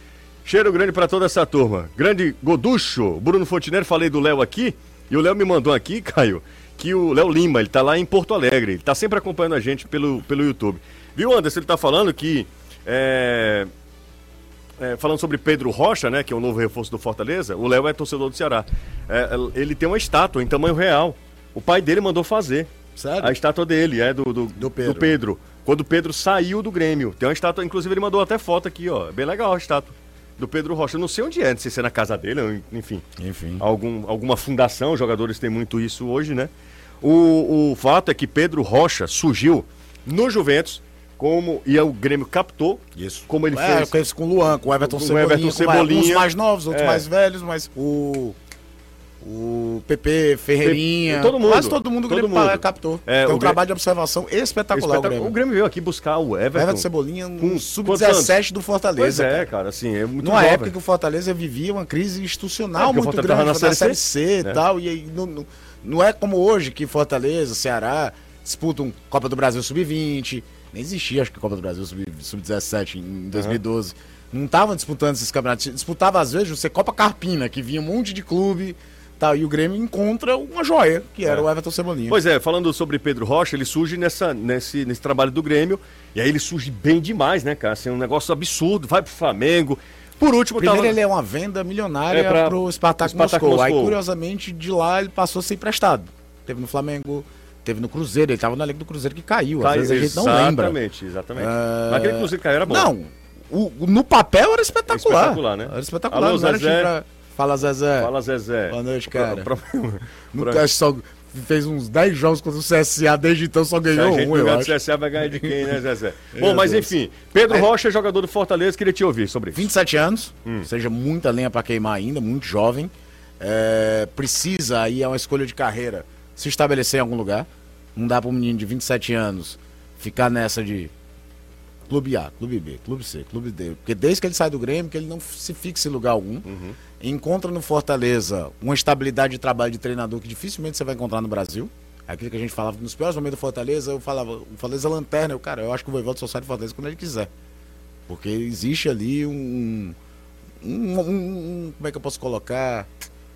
Cheiro grande para toda essa turma. Grande Goducho, Bruno Fontinelli, falei do Léo aqui. E o Léo me mandou aqui, Caio, que o Léo Lima, ele tá lá em Porto Alegre. Ele tá sempre acompanhando a gente pelo, pelo YouTube. Viu, Anderson? Ele tá falando que. é, é, falando sobre Pedro Rocha, né, que é o novo reforço do Fortaleza, o Léo é torcedor do Ceará. É, ele tem uma estátua em tamanho real. O pai dele mandou fazer. Sério? A estátua dele, é do, do, Do Pedro. do Pedro. Quando o Pedro saiu do Grêmio. Tem uma estátua, inclusive ele mandou até foto aqui, ó. É Bem legal a estátua do Pedro Rocha. Eu não sei onde é, não sei se é na casa dele, enfim. Enfim. Algum, alguma fundação, os jogadores têm muito isso hoje, né? O, o fato é que Pedro Rocha surgiu no Juventus, como e o Grêmio captou, Isso. como ele é, eu fez. com o Luan, com o Everton Com o Cebolinha, Everton com Cebolinha. uns mais novos, outros É. mais velhos, mas o... O PP, Ferreirinha, todo mundo, quase todo mundo o todo Grêmio mundo. captou. É, Tem o um trabalho de observação espetacular o Espetacular. Grêmio. O Grêmio veio aqui buscar o O Everton. Everton Cebolinha Com anos? sub-17 do Pois Fortaleza. é, cara. cara, assim, é muito Numa jovem. época que o Fortaleza vivia uma crise institucional É, porque o muito grande, na na Série Série C, C e né? tal, e aí não, não, não é como hoje que Fortaleza, Ceará disputam Copa do Brasil Sub-20, nem existia acho que Copa do Brasil Sub- Sub-17 em 2012. Não estavam disputando esses campeonatos, disputava às vezes você Copa Carpina, que vinha um monte de clube, tal, e o Grêmio encontra uma joia, que era É. o Everton Cebolinha. Pois é, falando sobre Pedro Rocha, ele surge nessa, nesse, nesse trabalho do Grêmio, e aí ele surge bem demais, né, cara? Assim, um negócio absurdo, vai pro Flamengo. Por último, Primeiro tava... ele é uma venda milionária É pra- pro Spartak, Spartak Moscou. Aí, Moscou. curiosamente, de lá ele passou a ser emprestado. Teve no Flamengo, teve no Cruzeiro, ele tava na Liga do Cruzeiro que caiu. Às Cai- vezes a gente não lembra. Exatamente, exatamente. É, Mas aquele Cruzeiro que caiu era bom. Não, o- o- no papel era espetacular. Espetacular, né? Era espetacular. Alô, Zezé. pra- Fala, Zezé. Fala, Zezé. Boa noite, cara. pra- Nunca pra- só fez uns 10 jogos contra o CSA, desde então só Se a ganhou gente um, eu acho. CSA, vai ganhar de quem, né, Zezé? Bom, mas Deus. enfim, Pedro Aí- Rocha, jogador do Fortaleza, queria te ouvir sobre isso. 27 anos, Hum. seja, muita lenha pra queimar ainda, muito jovem. É, precisa, aí é uma escolha de carreira, se estabelecer em algum lugar. Não dá pra um menino de 27 anos ficar nessa de clube A, clube B, clube C, clube D. Porque desde que ele sai do Grêmio, que ele não se fixa em lugar algum. Uhum. Encontra no Fortaleza uma estabilidade de trabalho de treinador que dificilmente você vai encontrar no Brasil. É Aquilo que a gente falava, nos piores momentos do Fortaleza, eu falava, o Fortaleza é lanterna, eu, cara, eu acho que o Voivoda só sai do Fortaleza quando ele quiser. Porque existe ali um, um, um- um- Como é que eu posso colocar?